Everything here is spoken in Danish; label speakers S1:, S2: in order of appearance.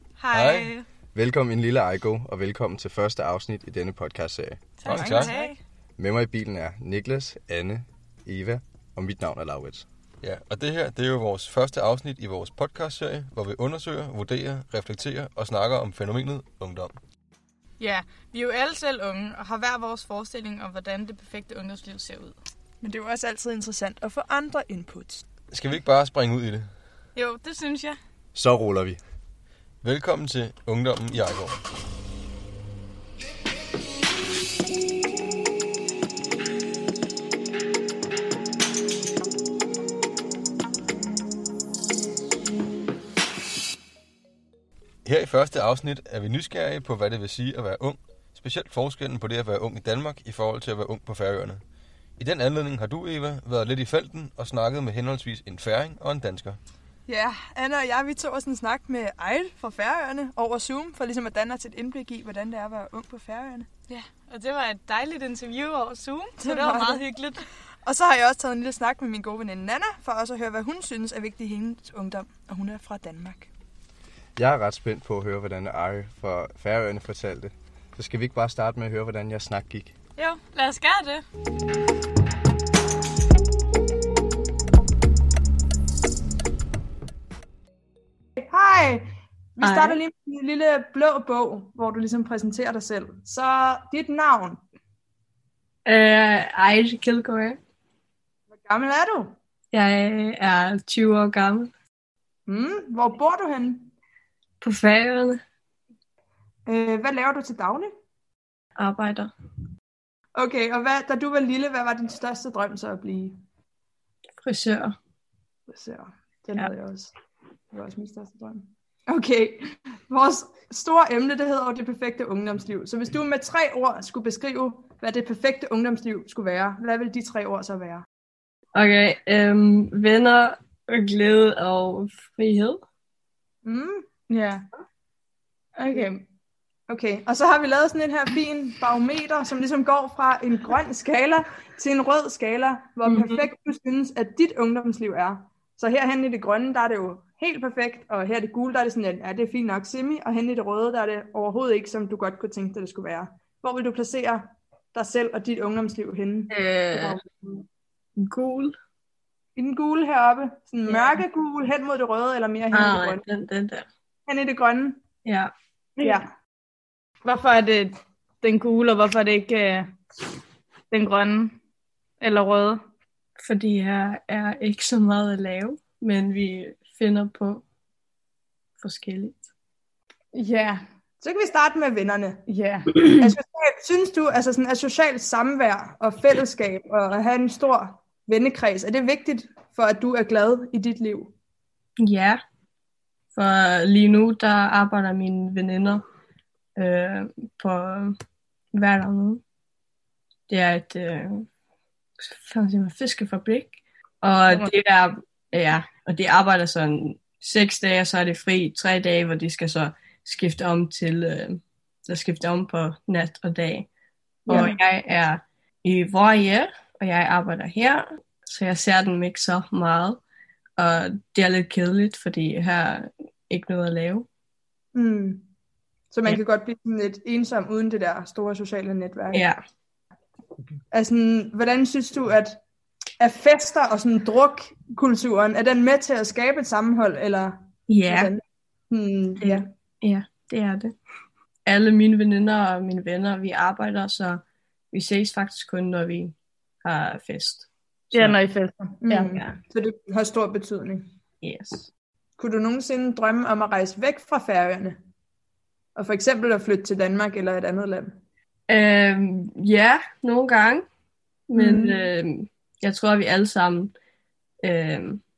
S1: Hej.
S2: Hej.
S3: Velkommen en lille Ejgo, og velkommen til første afsnit i denne podcastserie.
S2: Tak, tak.
S1: tak.
S3: Med mig i bilen er Niklas, Anne, Eva, og mit navn er Laurits.
S2: Ja, og det her, det er jo vores første afsnit i vores podcastserie, hvor vi undersøger, vurderer, reflekterer og snakker om fænomenet ungdom.
S1: Ja, vi er jo alle selv unge og har hver vores forestilling om, hvordan det perfekte ungdomsliv ser ud.
S4: Men det er jo også altid interessant at få andre inputs.
S2: Skal vi ikke bare springe ud i det?
S1: Jo, det synes jeg.
S3: Så ruller vi.
S2: Velkommen til Ungdommen i Ejgaard. Her i første afsnit er vi nysgerrige på, hvad det vil sige at være ung. Specielt forskellen på det at være ung i Danmark i forhold til at være ung på Færøerne. I den anledning har du, Eva, været lidt i felten og snakket med henholdsvis en færing og en dansker.
S4: Ja, Anna og jeg, vi tog os en snak med Ejl fra Færøerne over Zoom, for ligesom at danne os et indblik i, hvordan det er at være ung på Færøerne.
S1: Ja, og det var et dejligt interview over Zoom, så
S4: Det
S1: det var
S4: var
S1: meget
S4: det.
S1: hyggeligt.
S4: Og så har jeg også taget en lille snak med min gode veninde Nana, for også at høre, hvad hun synes er vigtigt i hendes ungdom, og hun er fra Danmark.
S3: Jeg er ret spændt på at høre, hvordan Ari fra Færøerne fortalte. Så skal vi ikke bare starte med at høre, hvordan jeres snak gik?
S1: Jo, lad os gøre det.
S4: Vi
S5: Hej.
S4: starter lige med en lille blå bog, hvor du ligesom præsenterer dig selv. Så dit navn.
S5: Uh, Ejde Kilgore.
S4: Hvor gammel er du?
S5: Jeg er 20 år gammel
S4: Hmm, hvor bor du henne?
S5: på Færøerne.
S4: Øh, hvad laver du til daglig?
S5: Arbejder
S4: Okay, og hvad, da du var lille, hvad var din største drøm så at blive?
S5: frisør.
S4: Så den
S5: Ja.
S4: havde jeg også. Det var også min største drøm. Okay, vores store emne, det hedder jo det perfekte ungdomsliv. Så hvis du med tre ord skulle beskrive, hvad det perfekte ungdomsliv skulle være, hvad vil de tre ord så være?
S5: Okay, um, venner glæde og frihed.
S4: Mm, ja. Okay. Okay, og så har vi lavet sådan en her fin barometer, som ligesom går fra en grøn skala til en rød skala, hvor
S5: Mhm.
S4: perfekt du synes, at dit ungdomsliv er. Så herhen i det grønne, der er det jo helt perfekt, og her i det gule, der er det sådan, ja, det er fint nok semi, og hen i det røde, der er det overhovedet ikke, som du godt kunne tænke dig, det skulle være. Hvor vil du placere dig selv og dit ungdomsliv henne?
S5: Uh, gul.
S4: I den gule heroppe, sådan
S5: Ja.
S4: mørkegul, hen mod det røde, eller mere hen i det
S5: Ah,
S4: grønne?
S5: den, den der.
S4: Hen i det grønne,
S5: Ja.
S4: ja.
S1: Hvorfor er det den gule, og hvorfor er det ikke øh, den grønne eller røde?
S5: Fordi her er ikke så meget at lave, men vi finder på forskelligt.
S1: Ja,
S4: Så kan vi starte med vennerne.
S1: ja.
S4: Socialt, synes du, altså sådan, at socialt samvær og fællesskab og at have en stor vennekreds, er det vigtigt for, at du er glad i dit liv?
S5: Ja, for lige nu, der arbejder mine veninder øh, på hverdagen. Det er et øh, hvad siger man, fiskefabrik, og det er, ja, og de arbejder sådan seks dage, og så er det fri tre dage, hvor de skal så skifte om til, øh, der skifte om på nat og dag. Og
S4: Ja.
S5: jeg er i Vorje, og jeg arbejder her, så jeg ser dem ikke så meget. Og det er lidt kedeligt, fordi her er ikke noget at lave.
S4: Mm. Så man
S5: Ja.
S4: kan godt blive sådan lidt ensom uden det der store sociale netværk.
S5: Ja,
S4: Altså, hvordan synes du, at, at fester og sådan drukkulturen, er den med til at skabe et sammenhold, eller
S5: ja,
S4: hvordan? Hmm, ja.
S5: ja, det er det. Alle mine veninder og mine venner, vi arbejder, så vi ses faktisk kun, når vi har fest. Så,
S1: Ja, når I fester.
S4: Mm.
S1: Ja.
S5: ja,
S4: Så det har stor betydning.
S5: yes.
S4: Kunne du nogensinde drømme om at rejse væk fra Færøerne? Og for eksempel at flytte til Danmark eller et andet land?
S5: Øhm, ja, nogle gange. Men
S4: Mhm.
S5: øhm, jeg tror, at vi alle sammen øhm,